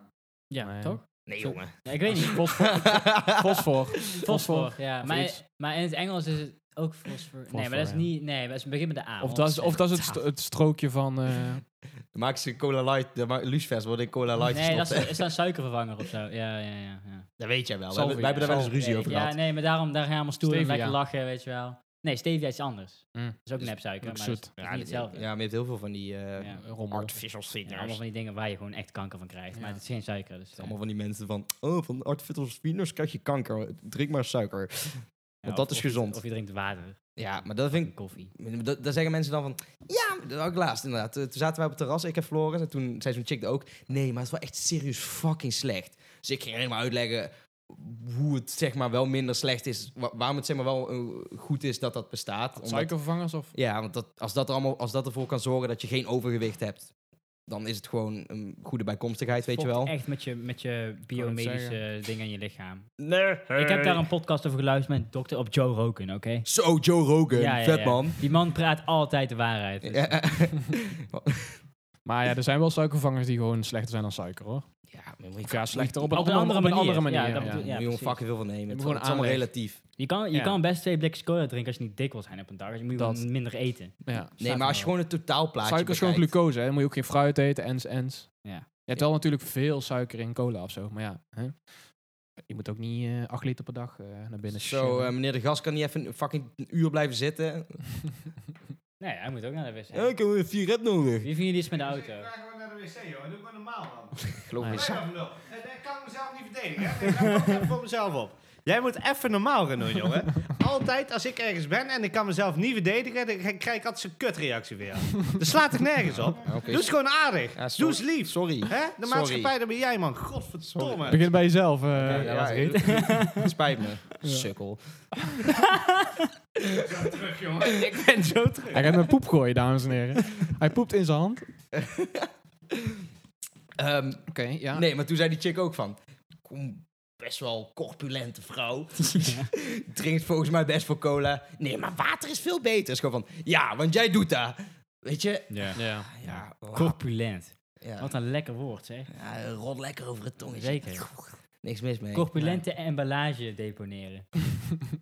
Ja, Nee. toch? Nee, Zo- jongen. Ja, ik weet niet. Fosfor. Fosfor. Nou, Fosfor, ja. Of Maar, iets. maar in het Engels is het ook fosfor. nee, maar dat is ja. niet... Nee, dat is een begin met de A. Of dat is, of dat is het, st- het strookje van... eh, Dan maken ze cola light, dan ma- lucifers worden in cola light Nee, dat gestopt. is, hè? is dat een suikervervanger of zo. Ja, ja, ja. ja. Dat weet jij wel. We Salvia. hebben, wij hebben daar wel eens ruzie Nee, over Ja, gehad. nee, maar daarom daar gaan we allemaal stoer en Stevia. lekker lachen, weet je wel. Nee, stevia is iets anders. mm, Dat is ook nepsuiker, ook maar dat is zoet. dat is niet hetzelfde. Ja, maar je hebt heel veel van die eh, Ja. rommel. artificial Ja, sweeteners. allemaal van die dingen waar je gewoon echt kanker van krijgt. Maar Ja. het is geen suiker. Dus, eh, allemaal van die mensen van, oh, van artificial sweeteners krijg je kanker. Drink maar suiker. ja, dat of- is of- gezond. Of je drinkt water, Ja, maar dat vind ik... koffie. Dat, daar zeggen mensen dan van, ja, dat had ik laatst inderdaad. Eh, Toen zaten wij op het terras, ik heb Floris. En toen zei zo'n chick ook, nee, maar het is wel echt serieus fucking slecht. Dus ik ging helemaal uitleggen hoe het zeg maar wel minder slecht is. wa- waarom het zeg maar wel eh, goed is dat dat bestaat. Omdat- Suikervervangers of... Ja, want dat, als, dat er allemaal, als dat ervoor kan zorgen dat je geen overgewicht hebt, dan is het gewoon een goede bijkomstigheid, weet je Fokt wel. Echt met je, met je biomedische dingen in je lichaam. Nee, Ik heb daar een podcast over geluisterd met dokter op Joe Rogan, oké? Zo, Joe Rogan, Ja, ja, vet ja. man. Die man praat altijd de waarheid. Dus- Ja. Maar ja, er zijn wel suikervervangers die gewoon slechter zijn dan suiker, hoor. ja, maar moet je Of ja, slechter op een, Op een andere, op een andere andere manier. manier. Ja, dat ja. moet bedoel- je gewoon precies. fucking veel van nemen. Het, gewoon het is allemaal aanleg. relatief. Je, kan, je Ja. kan best twee blikjes cola drinken als je niet dik wil zijn op een dag. Dus je moet Dat. gewoon minder eten. Ja. Nee, maar als je gewoon het totaalplaatje Suiker is gewoon bekijkt- glucose, hè. Dan moet je ook geen fruit eten, ens, ens. Ja. Je hebt wel natuurlijk veel suiker in cola of zo, maar ja. Hè? Je moet ook niet eh 8 liter per dag eh, naar binnen Zo, ehm, eh, meneer de gast kan niet even een fucking een uur blijven zitten. Nee, hij moet ook naar de wc. Ja, ik heb een sigaret nodig. Wie vinden jullie iets met de Dus Ik auto? ga gewoon naar de wc, joh. Doe maar normaal, man. Geloof Nee. me. Blijf even lul. Eh, Ik kan mezelf niet verdedigen, hè. Ik ga ook even voor mezelf op. Jij moet even normaal gaan doen, jongen. Altijd als ik ergens ben en ik kan mezelf niet verdedigen, dan krijg ik altijd zo'n kutreactie weer. Dat slaat toch nergens op? Oké, Doe eens gewoon aardig. Ja, Doe sorry. eens lief. sorry. Hè? De Sorry. maatschappij, daar ben jij, man. Godverdomme. Begin bij jezelf. eh. Ja, ja, wat heet. het spijt me. Sukkel. Ik ben zo terug. Hij gaat met poep gooien, dames en heren. Hij poept in zijn hand. Oké, Ehm, ja. Nee, maar toen zei die chick ook van... Kom, best wel corpulente vrouw. Drinkt volgens mij best voor cola. Nee, maar water is veel beter. Is gewoon van... Ja, want jij doet dat. Weet je? Nou Ja. Ja. Ja, la- Corpulent. ja. Wat een lekker woord, zeg. ja rot lekker over het tongetje. Zeker. Niks mis mee. Corpulente emballage deponeren.